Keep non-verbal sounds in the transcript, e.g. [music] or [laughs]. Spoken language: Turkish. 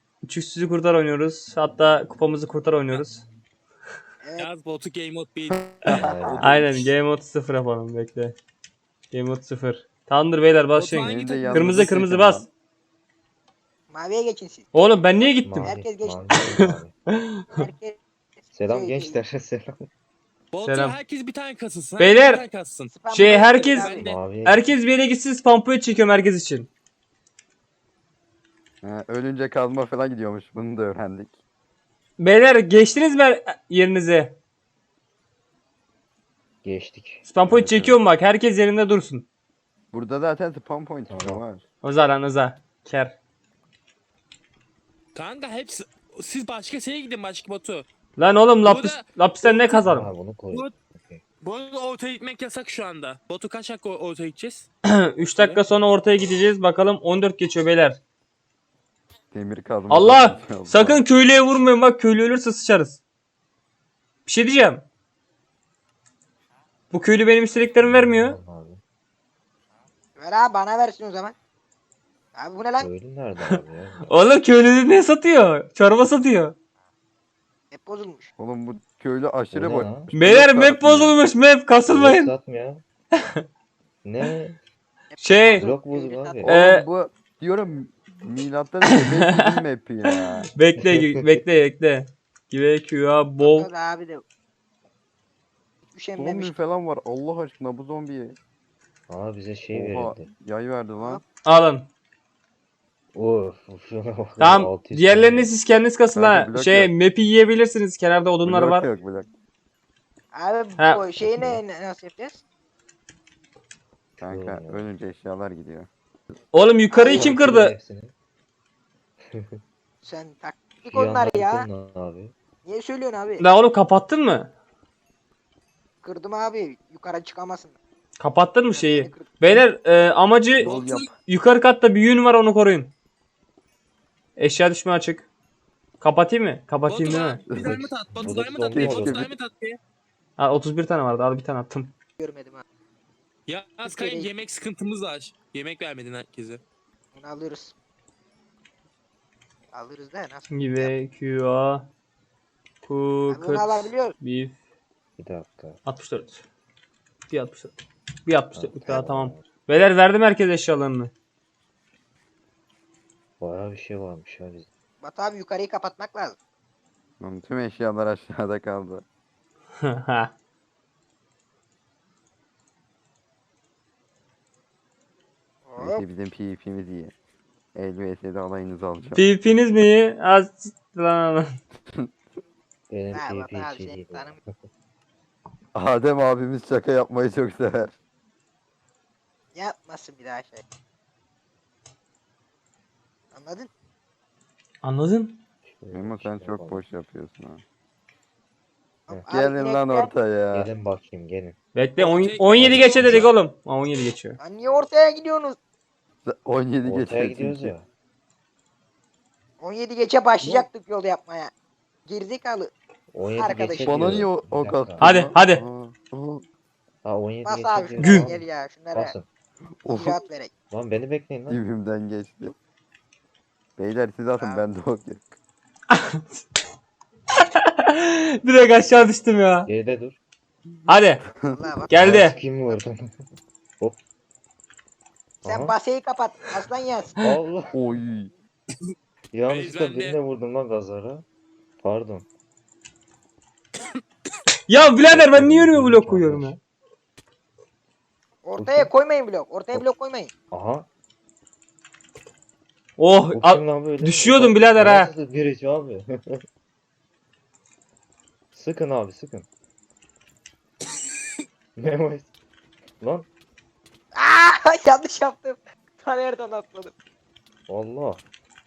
Çüksüzü Kurtar oynuyoruz. Hatta kupamızı kurtar oynuyoruz. Yaz botu Game Mode 1. [laughs] Aynen Game Mode 0 yapalım bekle. Game Mode 0. Tamamdır beyler başlayın. Kırmızı kırmızı bas. Maviye geçin siz. Oğlum ben niye gittim? Mavi, Herkes geçti. mavi, mavi. Herkes Selam Şey, gençler selam. Botu Selam. herkes bir tane kasılsın. Beyler. bir tane kassın. spam Şey, herkes- abi. Mavi. Herkes bir yere gitsin spam point çekiyorum herkes için. Ha, ölünce kazma falan gidiyormuş. Bunu da öğrendik. Beyler geçtiniz mi yerinize? Geçtik. Spam point Evet, çekiyorum bak herkes yerinde dursun. Burada zaten spam point Tamam. var. Oza lan oza. Ker. Kanka hepsi siz başka şeye gidin başka botu. Lan oğlum lapis, Burada- lapisten ne kazalım? Ha, bunu koy. Bu- arada ortaya gitmek yasak şu anda. Botu kaç dakika ortaya gideceğiz? [clears throat] 3 dakika sonra ortaya gideceğiz. Bakalım 14 geçiyor beyler. Demir kazma. Allah! Sakın köylüye vurmayın bak köylü ölürse sıçarız. Bir şey diyeceğim. Bu köylü benim istediklerimi vermiyor. Abi. Ver abi bana versin o zaman. Abi bu ne lan? Köylü nerede abi ya? [laughs] Oğlum köylü ne satıyor? Çorba satıyor. Hep bozulmuş. Oğlum bu köylü aşırı Bu ne boş. Beyler map bozulmuş map kasılmayın. Satmıyor. [laughs] ne? Şey-. Blok bozuk abi. Oğlum Ee, bu diyorum milattan önce [laughs] bizim map'i ya. Bekle bekle bekle. Give QA bol. Tat Abi de. Üşenmemiş. Zombi falan var. Allah aşkına bu zombiye. Aa bize şey Oha verildi. yay verdi lan. Alın. Of. bak. Tamam 600 diğerlerini siz kendiniz kasın ha. blok Şey map'i yiyebilirsiniz. Kenarda odunlar Blok var. yok blok. Abi Ha. bu şeyi ne ne- nasıl yapacağız? Kanka Yok. ölünce eşyalar gidiyor. Oğlum yukarıyı kim Kırdı hepsini. [laughs] Sen taktik onlar ya. Abi. Niye söylüyorsun abi? La oğlum kapattın mı? Kırdım abi. Yukarı çıkamasın. Kapattın mı şeyi? kırdım. Beyler e, amacı Yol yap. yukarı katta bir yün var onu koruyun. Eşya düşme açık. Kapatayım mı? Kapatayım değil mi? bir diamond at. Da diamond at. Botu oldu. diamond at. Ha 31 tane vardı al bir tane attım. Görmedim abi. Ya az yemek sıkıntımız var. Yemek vermedin herkese. Bunu alırız. Alırız da nasıl? Give QA Ku Abi bunu alabiliyoruz. Beef Bir dakika. 64. Bir 64. Bir 64 daha tamam. Beyler verdim herkes eşyalarını. Bayağı bir şey varmış ya bizde. Batu abi yukarıyı kapatmak lazım. Lan tüm eşyalar aşağıda kaldı. [laughs] Hop. Neyse bizim PvP'miz iyi. LVS'de alayınızı alacağım. PvP'niz mi iyi? Az lan lan. [laughs] Benim Ha, PvP abi, seni değil. tanım- Adem abimiz şaka yapmayı çok sever. Yapmasın bir daha şey. Anladın? Anladın? Memo sen şey çok boş yapıyorsun ha. Abi Gelin lan ortaya. Gelin bakayım gelin. Bekle on- Okey. 17 geçe dedik oğlum. Ha, 17 geçiyor. Lan niye ortaya gidiyorsunuz? 17 Ortaya gidiyoruz ya. 17 geçe başlayacaktık yol yapmaya. Gerizekalı. 17 Arkadaş. geçe Bana diyoruz. niye o, Bir o dakika. Hadi, lan? hadi. Aa, aa. Ha 17 Bas geçe abi diyoruz. şunlara Gün. gel ya şunlara. Basın. Of, verek. Lan beni bekleyin lan. dibimden geçti. Beyler siz atın ben de ok yok. [laughs] Direkt aşağı düştüm ya. Geride dur. Hadi bak. geldi. Kim vurdu? Hop. Sen Aha. baseyi kapat. Aslan yaz. Allah. Oy. Yanlışlıkla Beyzbende. birine vurdum lan gazara. Pardon. [coughs] Ya birader ben niye önüme blok koyuyorum ya? Ortaya koymayın blok. Ortaya blok koymayın. Aha. Oh Bu al- kim lan böyle? düşüyordum Bak, birader ha. Birici abi? [laughs] sıkın abi sıkın. [laughs] Memo. Lan Aa yanlış yaptım. Ta nereden atladım? Allah.